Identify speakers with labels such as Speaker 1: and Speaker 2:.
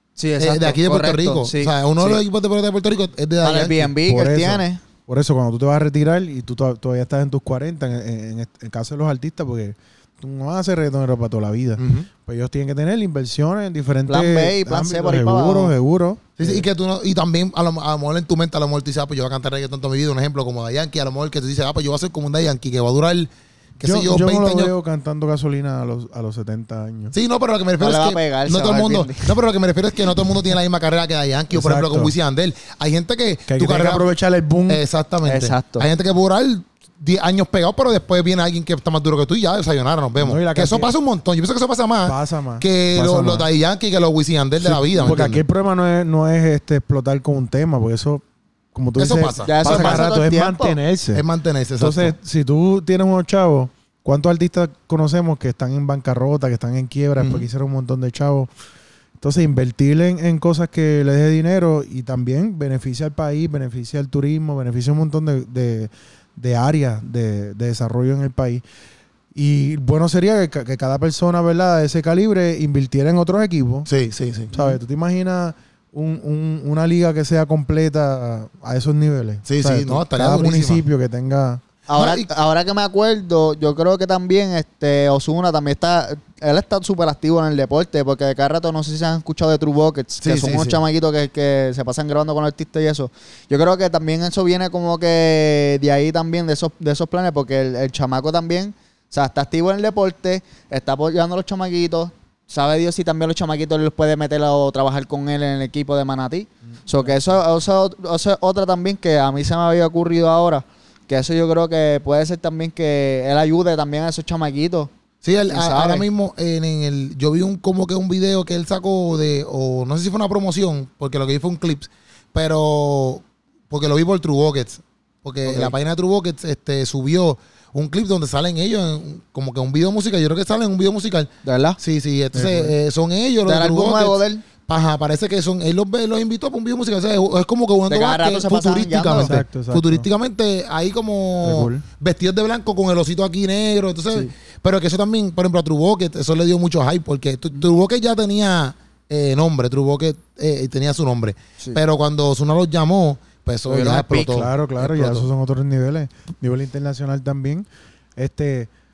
Speaker 1: Sí,
Speaker 2: eh,
Speaker 1: exacto,
Speaker 2: de aquí de Puerto
Speaker 1: correcto,
Speaker 2: Rico.
Speaker 1: sí,
Speaker 2: o sea, uno
Speaker 1: sí.
Speaker 2: de los equipos de pelota de Puerto Rico es de
Speaker 1: Para el
Speaker 2: Yankee.
Speaker 1: BNB que
Speaker 3: Por
Speaker 1: él
Speaker 3: eso.
Speaker 1: tiene.
Speaker 3: Por eso, cuando tú te vas a retirar y tú to- todavía estás en tus 40, en, en- en el caso de los artistas, porque tú no vas a ser reggaetonero para toda la vida.
Speaker 2: Ujú.
Speaker 3: Pues ellos tienen que tener inversiones en diferentes.
Speaker 1: Mm. Plan B y plan C por ahí para
Speaker 3: Seguro,
Speaker 1: abajo.
Speaker 3: seguro.
Speaker 2: Sí, sí, y que tú no- y también a lo, a lo mejor en tu mente, a lo mejor tú dices, ah, pues yo voy a cantar reggaetón toda mi vida, un ejemplo como Da Yankee, a lo mejor que tú dices, ah, pues yo voy a ser como un Da Yankee, que va a durar, qué
Speaker 3: yo,
Speaker 2: sé yo,
Speaker 3: yo
Speaker 2: 20
Speaker 3: no lo
Speaker 2: años.
Speaker 3: veo cantando gasolina a los, a los 70 años.
Speaker 2: Sí, no, pero lo que me refiero
Speaker 1: No le va
Speaker 2: es
Speaker 1: a
Speaker 2: que
Speaker 1: pegar,
Speaker 2: no
Speaker 1: se
Speaker 2: todo el
Speaker 1: va a
Speaker 2: mundo,
Speaker 1: arrepentir.
Speaker 2: no, pero lo que me refiero es que no todo el mundo tiene la misma carrera que Da Yankee, o por ejemplo
Speaker 3: Exacto.
Speaker 2: con Wisin y Yandel. Hay gente que,
Speaker 3: Que hay
Speaker 2: tu
Speaker 3: que,
Speaker 2: carrera
Speaker 3: aprovechar el boom.
Speaker 2: exactamente.
Speaker 1: Exacto.
Speaker 2: Hay gente que puede durar 10 años pegado, pero después viene alguien que está más duro que tú y ya, desayunar, nos vemos.
Speaker 3: No, y la
Speaker 2: que eso
Speaker 3: cantidad-
Speaker 2: pasa un montón. Yo pienso que eso pasa más
Speaker 3: pasa más.
Speaker 2: que
Speaker 3: pasa
Speaker 2: los,
Speaker 3: más.
Speaker 2: los Da Yankee que los Wisin y Yandel de la vida, ¿me
Speaker 3: Porque aquí el
Speaker 2: entiendes?
Speaker 3: problema no es, no es este, explotar con un tema, porque eso, como tú
Speaker 2: Eso
Speaker 3: dices,
Speaker 2: pasa.
Speaker 1: Ya eso
Speaker 3: cada
Speaker 1: pasa todo
Speaker 3: rato,
Speaker 1: el
Speaker 3: es
Speaker 1: tiempo.
Speaker 3: mantenerse.
Speaker 2: es mantenerse. exacto.
Speaker 3: Entonces, si tú tienes unos chavos, ¿cuántos artistas conocemos que están en bancarrota, que están en quiebra,
Speaker 2: Ujú.
Speaker 3: porque hicieron un montón de chavos? Entonces, invertir en, en cosas que les dé dinero y también beneficia al país, beneficia al turismo, beneficia un montón de, de- de áreas de, de desarrollo en el país. Y bueno sería que, ca- que cada persona, ¿verdad?, de ese calibre invirtiera en otros equipos.
Speaker 2: sí, sí, sí.
Speaker 3: ¿Sabes? ¿Tú te imaginas un- un- una liga que sea completa a esos niveles?
Speaker 2: Sí,
Speaker 3: ¿Sabes?
Speaker 2: sí, no, estaría
Speaker 3: Cada
Speaker 2: durísima.
Speaker 3: municipio que tenga...
Speaker 1: Ahora,
Speaker 2: No, y-
Speaker 1: ahora que me acuerdo, yo creo que también este Osuna también está, él está súper activo en el deporte, porque de cada rato no sé si se han escuchado de True Buckets, que
Speaker 2: Sí,
Speaker 1: son
Speaker 2: sí,
Speaker 1: unos
Speaker 2: sí.
Speaker 1: chamaquitos que, que se pasan grabando con artistas y eso. Yo creo que también eso viene como que de ahí también, de esos, de esos planes, porque el, el chamaco también, o sea, está activo en el deporte, está apoyando a los chamaquitos. Sabe Dios si también los chamaquitos los puede meter o trabajar con él en el equipo de Manatí.
Speaker 2: Mm.
Speaker 1: So que eso, eso, eso es otra también que a mí se me había ocurrido ahora. Que eso yo creo que puede ser también que él ayude también a esos chamaquitos.
Speaker 2: Sí, él-
Speaker 1: ¿Quién
Speaker 2: a-
Speaker 1: sabe?
Speaker 2: ahora mismo en, en el, yo vi un como que un video que él sacó de, o no sé si fue una promoción, porque lo que vi fue un clip, pero porque lo vi por True Buckets, porque
Speaker 1: Ok.
Speaker 2: la página de True Buckets este, subió un clip donde salen ellos, en- como que un video musical, yo creo que salen un video musical.
Speaker 1: ¿De verdad?
Speaker 2: Sí, sí, entonces eh, son ellos los
Speaker 1: ¿Del
Speaker 2: de True
Speaker 1: álbum nuevo
Speaker 2: Buckets.
Speaker 1: de él?
Speaker 2: Ajá, parece que son, él los, ve- los invitó para un video musical, o sea, es, es como que un
Speaker 1: De cada rato se pasan
Speaker 2: futurísticamente,
Speaker 3: jangueando. Exacto, exacto.
Speaker 2: futurísticamente ahí como
Speaker 3: Qué cool.
Speaker 2: vestidos de blanco con el osito aquí negro, entonces, pero que eso también, por ejemplo, a True Bucket, eso le dio mucho hype porque
Speaker 1: Mm.
Speaker 2: tu- True Bucket ya tenía eh, nombre, True Bucket eh, tenía su nombre,
Speaker 1: Sí.
Speaker 2: pero cuando Osuna los llamó, pues eso
Speaker 4: Pero
Speaker 2: ya
Speaker 4: era
Speaker 2: explotó.
Speaker 3: Ah, Claro, claro, ya
Speaker 2: Explotó.
Speaker 3: esos son otros niveles. Nivel internacional también. Este,